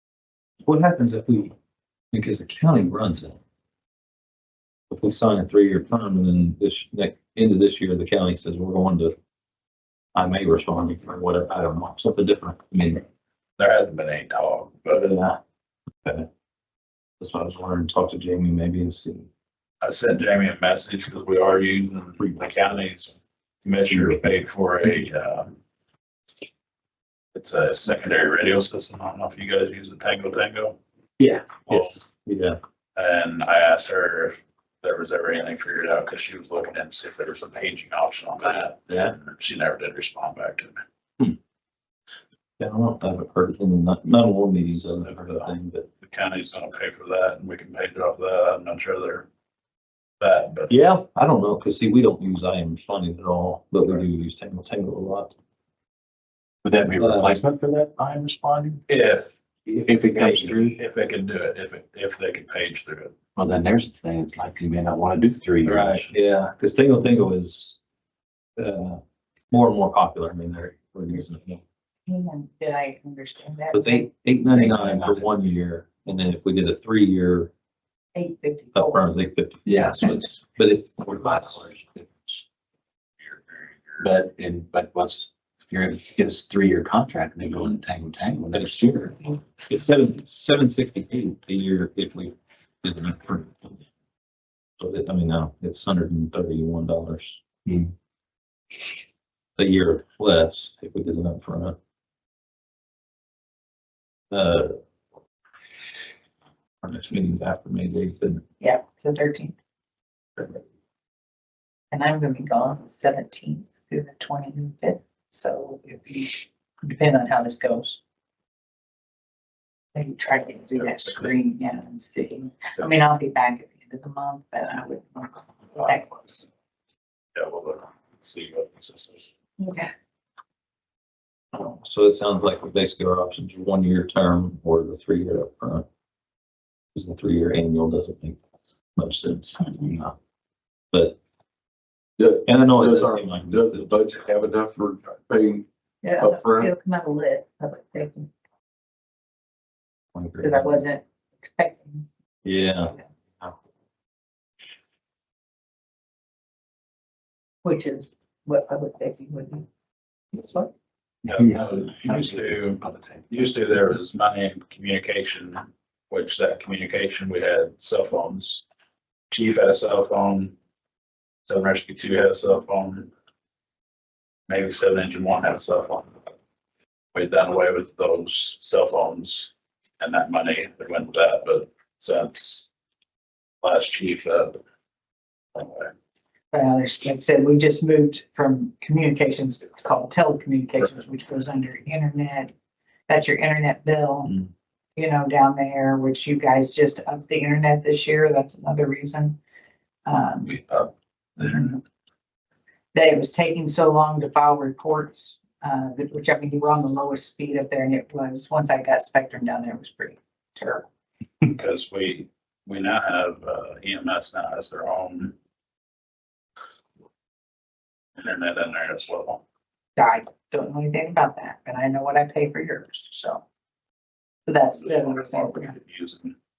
What happens if we, because the county runs it. If we sign a three-year term and then this, next, end of this year, the county says we're going to, I may respond or whatever, I don't know, something different. I mean, There hasn't been any talk, but yeah. Okay. That's why I was wondering, talk to Jamie maybe and see. I sent Jamie a message because we are using the county's measure paid for a, uh, it's a secondary radio system. I don't know if you guys use the Tango Tango. Yeah. Well, Yes, yeah. And I asked her if there was ever anything figured out because she was looking in to see if there was a paging option on that. Yeah. And She never did respond back to me. I don't know if I've heard in the not, not all meetings, I've never heard of thing, but The county's gonna pay for that and we can pay it off that. I'm not sure they're that, but yeah, I don't know, because see, we don't use I am funding at all, but we do use Tangle Tangle a lot. Would that be a Uh, replacement for that? I'm responding. if, If it comes through, if they can do it, if, it- if they can page through it. well, then there's the thing, it's like you may not want to do three. years. Right, yeah, because Tingle Tingle is uh, more and more popular. I mean, they're, we're using it. now. And did I understand that? So It's eight, eight ninety-nine for one year, and then if we did a three-year Eight fifty-four. upfront, it's eight fifty. Yeah, So it's, but if forty five dollars. But in, but what's, if you're, if you get us three-year contract and they go into Tango Tango next year. it's seven, seven sixty-eight a year if we did an upfront. So that, I mean, now it's hundred and thirty-one dollars. Hmm. A year less if we did an upfront. Uh. Our next meeting's after May the eighth, and Yeah, it's the thirteenth. And I'm gonna be gone the seventeenth through the twenty-fifth, so it'd be, depend on how this goes. Maybe try to do that screen, yeah, and see. I mean, I'll be back at the end of the month, but I would, that close. Yeah, we'll look, see what this is. Okay. so it sounds like basically our options are one-year term or the three-year upfront. Because the three-year annual doesn't make much sense. No. But. Do- And I know it Does doesn't our, seem like. does the budget have enough for paying? Yeah, Up front. it'll come out of lit, public safety, I agree. because I wasn't expecting. Yeah, Which is what public safety would be. That's what- Yeah, Yeah. no, Used to, used to there was money in communication, which that communication, we had cell phones. Chief had a cell phone. Seven Rescue Two had a cell phone. Maybe Seven Engine One had a cell phone. We'd done away with those cell phones and that money that went with that, but since last chief, uh, anyway, Well, there's, like I said, we just moved from communications, to it's called telecommunications, which goes under internet. That's your internet bill, Mm. you know, down there, which you guys just upped the internet this year. That's another reason. Um, we uh, up there. that it was taking so long to file reports, uh, that- which I mean, you were on the lowest speed up there and it was, once I got Spectrum down there, it was pretty terrible. Because we, we now have uh, EMS now has their own internet in there as well. I don't know anything about that, but I know what I pay for yours, so. So that's, that's what I'm saying. Using.